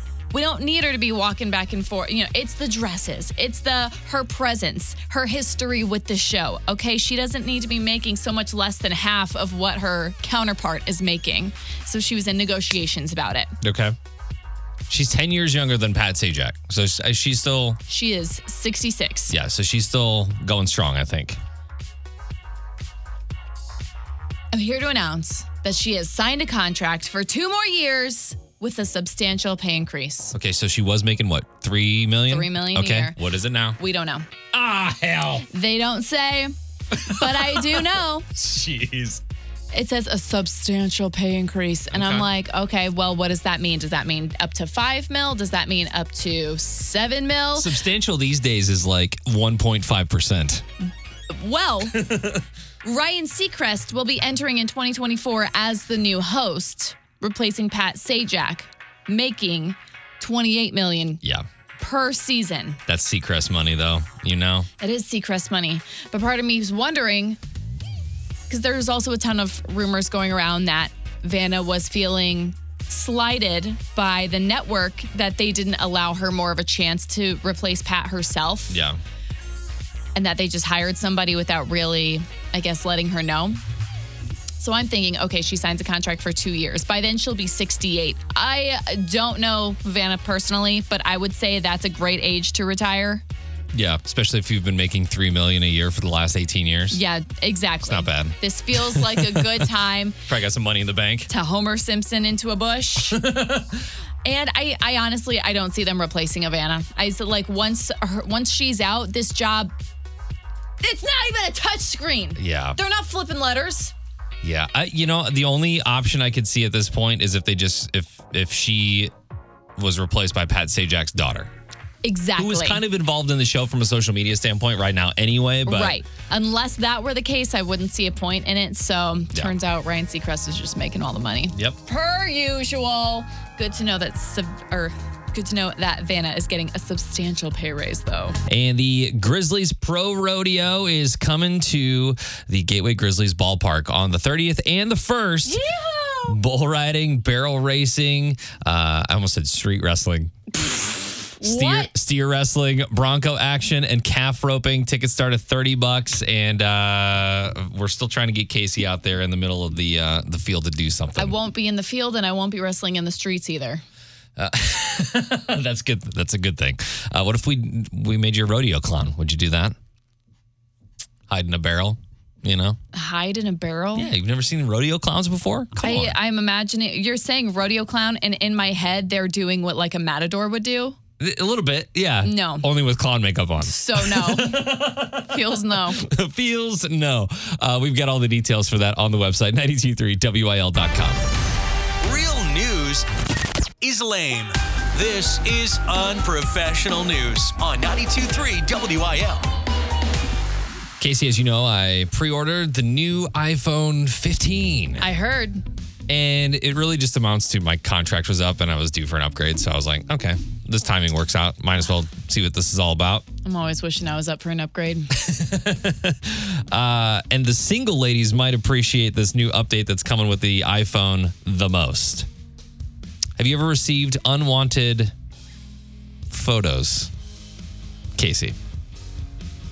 We don't need her to be walking back and forth. You know, it's the dresses, it's the her presence, her history with the show. Okay, she doesn't need to be making so much less than half of what her counterpart is making. So she was in negotiations about it. Okay. She's 10 years younger than Pat Sajak. So s- uh, she's still, She is 66. yeah, so she's still going strong, I think. I'm here to announce that she has signed a contract for two more years with a substantial pay increase. Okay, so she was making what, three million? Three million a Okay, year. what is it now? We don't know. Ah, hell, They don't say, but I do know. jeez. It says a substantial pay increase. And I'm Okay. like, okay, well, what does that mean? Does that mean up to five mil? Does that mean up to seven mil? Substantial these days is like 1.5 percent. well, Ryan Seacrest will be entering in 2024 as the new host, replacing Pat Sajak, making 28 million Yeah, per season. that's Seacrest money though. You know, It is Seacrest money. But part of me is wondering because there's also a ton of rumors going around that Vanna was feeling slighted by the network that they didn't allow her more of a chance to replace Pat herself yeah. and that they just hired somebody without really, I guess, letting her know. So I'm thinking, okay, she signs a contract for two years. By then, she'll be 68. I don't know Vanna personally, but I would say that's a great age to retire. Yeah, especially if you've been making 3 million a year for the last 18 years. Yeah, exactly. It's not bad. This feels like a good time Probably got some money in the bank. to Homer Simpson into a bush. and I, I honestly, I don't see them replacing Havana. I s- like once, her, once she's out, this job, it's not even a touch screen. Yeah. they're not flipping letters. Yeah, I, you know, the only option I could see at this point is if they just if if she was replaced by Pat Sajak's daughter, Exactly. who is kind of involved in the show from a social media standpoint right now, anyway. But right. Unless that were the case, I wouldn't see a point in it. So Yeah. turns out Ryan Seacrest is just making all the money. Yep. Per usual. Good to know that. Sub- or good to know that Vanna is getting a substantial pay raise though. And the Grizzlies Pro Rodeo is coming to the Gateway Grizzlies Ballpark on the 30th and the 1st. Bull riding, barrel racing, uh, I almost said street wrestling. Steer, What? steer wrestling, bronco action, and calf roping. Tickets start at thirty bucks, and uh, we're still trying to get Casey out there in the middle of the uh, the field to do something. I won't be in the field and I won't be wrestling in the streets either. That's good. That's a good thing. Uh, what if we we made you a rodeo clown? Would you do that? Hide in a barrel, you know? Hide in a barrel? Yeah, you've never seen rodeo clowns before? Come on. I, I'm imagining you're saying rodeo clown, and in my head, they're doing what like a matador would do. A little bit, yeah. No. Only with clown makeup on. So no. Feels no. Feels no. Uh, we've got all the details for that on the website, 923wil.com. Real news is lame. This is unprofessional news on 923 WIL. Casey, as you know, I pre ordered the new iPhone 15. I heard. And it really just amounts to my contract was up and I was due for an upgrade. So I was like, okay, this timing works out. Might as well see what this is all about. I'm always wishing I was up for an upgrade. Uh, and the single ladies might appreciate this new update that's coming with the iPhone the most. Have you ever received unwanted photos, Casey?